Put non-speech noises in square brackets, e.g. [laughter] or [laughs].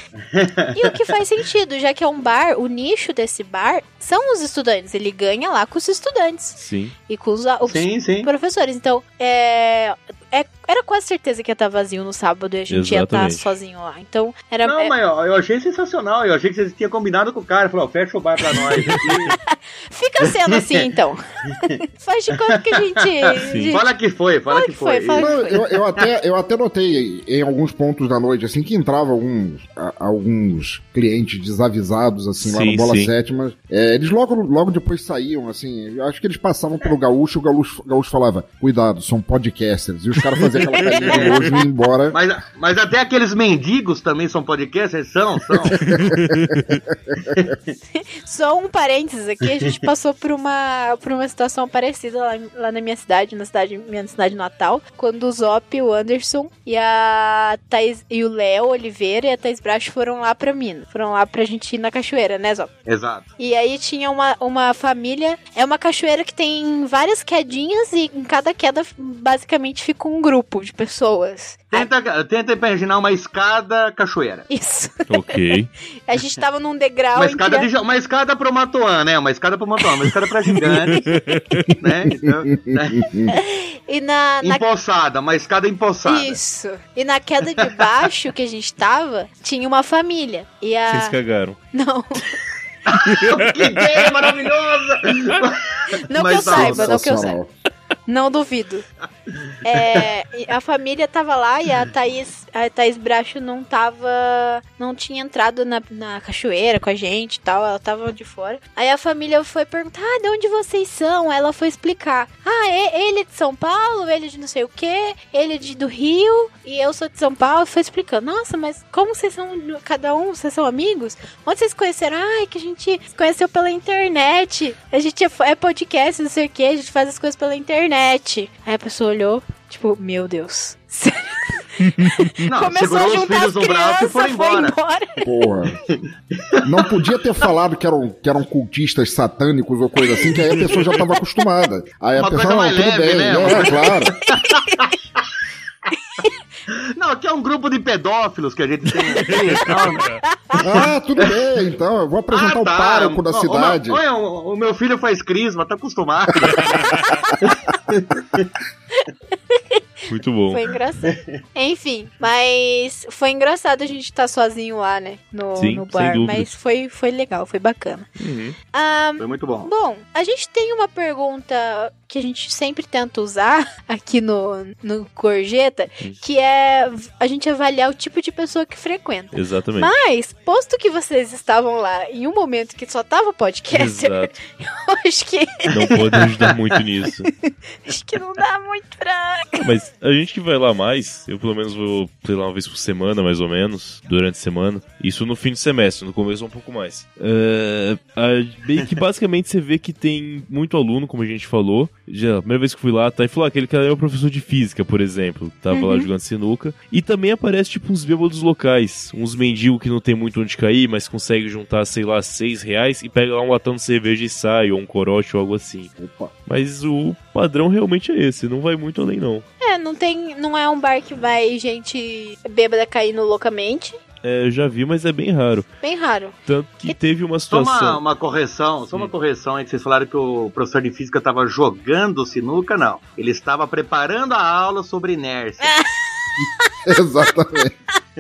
E o que faz sentido, já que é um bar, o nicho desse bar são os estudantes. Ele ganha lá com os estudantes Sim. e com os, os Sim, sim. professores. Então, é, é- era quase certeza que ia estar vazio no sábado e a gente ia Exatamente. estar sozinho lá. Então, era. Não, é- mas ó, eu achei sensacional. Eu achei que vocês tinham combinado com o cara. Falou, ó, fecha o bar pra [laughs] nós. aqui. Fica sendo assim, então. faz de conta que a gente. a gente- fala que foi, fala, que, foi. fala- Não, eu, eu até, eu até notei em alguns pontos da noite, assim, que entrava alguns, a- alguns clientes desavisados, assim, lá Sim, no Bola sim. Sétima. É, eles logo, logo depois saíam, assim, eu acho que eles passavam pelo gaúcho, o gaúcho, o gaúcho falava, cuidado, são podcasters. E os caras faziam aquela carinha de nojo e iam embora. Mas, mas até aqueles mendigos também são podcasters? [laughs] São, são. Só um parênteses aqui, a gente passou por uma, por uma situação parecida lá, lá na minha cidade, na cidade, minha cidade natal, quando o Zop, o Anderson e a Thaís, e o Léo Oliveira e a Thaís Bracho foram lá pra Minas. Foram lá pra gente ir na cachoeira, né, Zop? Exato. E aí tinha uma, uma família. É uma cachoeira que tem várias quedinhas e em cada queda basicamente fica um grupo de pessoas. Tenta, tenta imaginar uma escada cachoeira. Isso. [laughs] Ok. A gente tava num degrau Uma em que escada, de, ja- uma escada pro Matoan, né? Uma escada pro Matoan, uma escada [laughs] pra gigante. né? Então, [laughs] E na, na empossada, uma escada empossada. [laughs] Isso. E na queda de baixo que a gente tava, tinha uma família. E a. Vocês cagaram. Não, que ideia maravilhosa! não que Mas é eu não, saiba, não que eu saiba. Sensacional. Não duvido. É, e a família tava lá e a Thaís, a Thaís Bracho não tava. Não tinha entrado na, na cachoeira com a gente e tal, ela tava de fora. Aí a família foi perguntar: ah, de onde vocês são? Ela foi explicar: ah, e- ele é de São Paulo, ele é de não sei o que, ele é de, do Rio e eu sou de São Paulo. Foi explicando: nossa, mas como vocês são, cada um, vocês são amigos? Onde vocês conheceram? Ai, que a gente se conheceu pela internet. A gente é, fo- é podcast, não sei o que, a gente faz as coisas pela internet. Aí a pessoa olhou, tipo, meu Deus. [laughs] Não, Começou a segurou os juntar filhos as no braço e crianças, foi embora. Porra. Não podia ter falado que eram, que eram cultistas satânicos ou coisa assim, que aí a pessoa já estava acostumada. Aí a Uma pessoa, coisa não, mais tudo leve, bem, né? não, é claro. Não, aqui é um grupo de pedófilos que a gente tem [laughs] aqui e tal, né? Ah, tudo bem, então, eu vou apresentar Ah, o tá. pároco da Ó, ó, cidade. Olha, o, o meu filho faz crisma, tá [laughs] acostumado. Muito bom. Foi engraçado. [laughs] Enfim, mas foi engraçado a gente estar sozinho lá, né? No, Sim, no sem bar. dúvida. Mas foi, foi legal, foi bacana. Uhum. Ah, Foi muito bom. Bom, a gente tem uma pergunta que a gente sempre tenta usar [laughs] aqui no, no Gorjeta, que é a gente avaliar o tipo de pessoa que frequenta. Exatamente. Mas, posto que vocês estavam lá em um momento que só tava podcaster, Exato. [laughs] eu acho que, Não pode ajudar muito nisso. acho que não dá muito pra. Mas a gente que vai lá mais, eu pelo menos vou, sei lá, uma vez por semana, mais ou menos, durante a semana. Isso no fim de semestre, no começo um pouco mais. É, a- meio que basicamente você vê que tem muito aluno, como a gente falou. Já, a primeira vez que fui lá, tá, e falou, ah, aquele cara é o professor de física, por exemplo. Tava lá jogando sinuca. E também aparece, tipo, uns bêbados locais. Uns mendigos que não tem muito onde cair, mas consegue juntar, sei lá, seis reais e pega lá um latão de cerveja e sai, ou um corote ou algo assim. Opa. Mas o padrão realmente é esse, não vai muito além não. É, não tem. Não é um bar que vai gente bêbada caindo loucamente. É, eu já vi, mas é bem raro. Bem raro. Tanto que teve uma Só uma, situação. uma correção, só uma correção aí que vocês falaram que o professor de física estava jogando sinuca, não. Ele estava preparando a aula sobre [laughs] inércia. [laughs] Exatamente.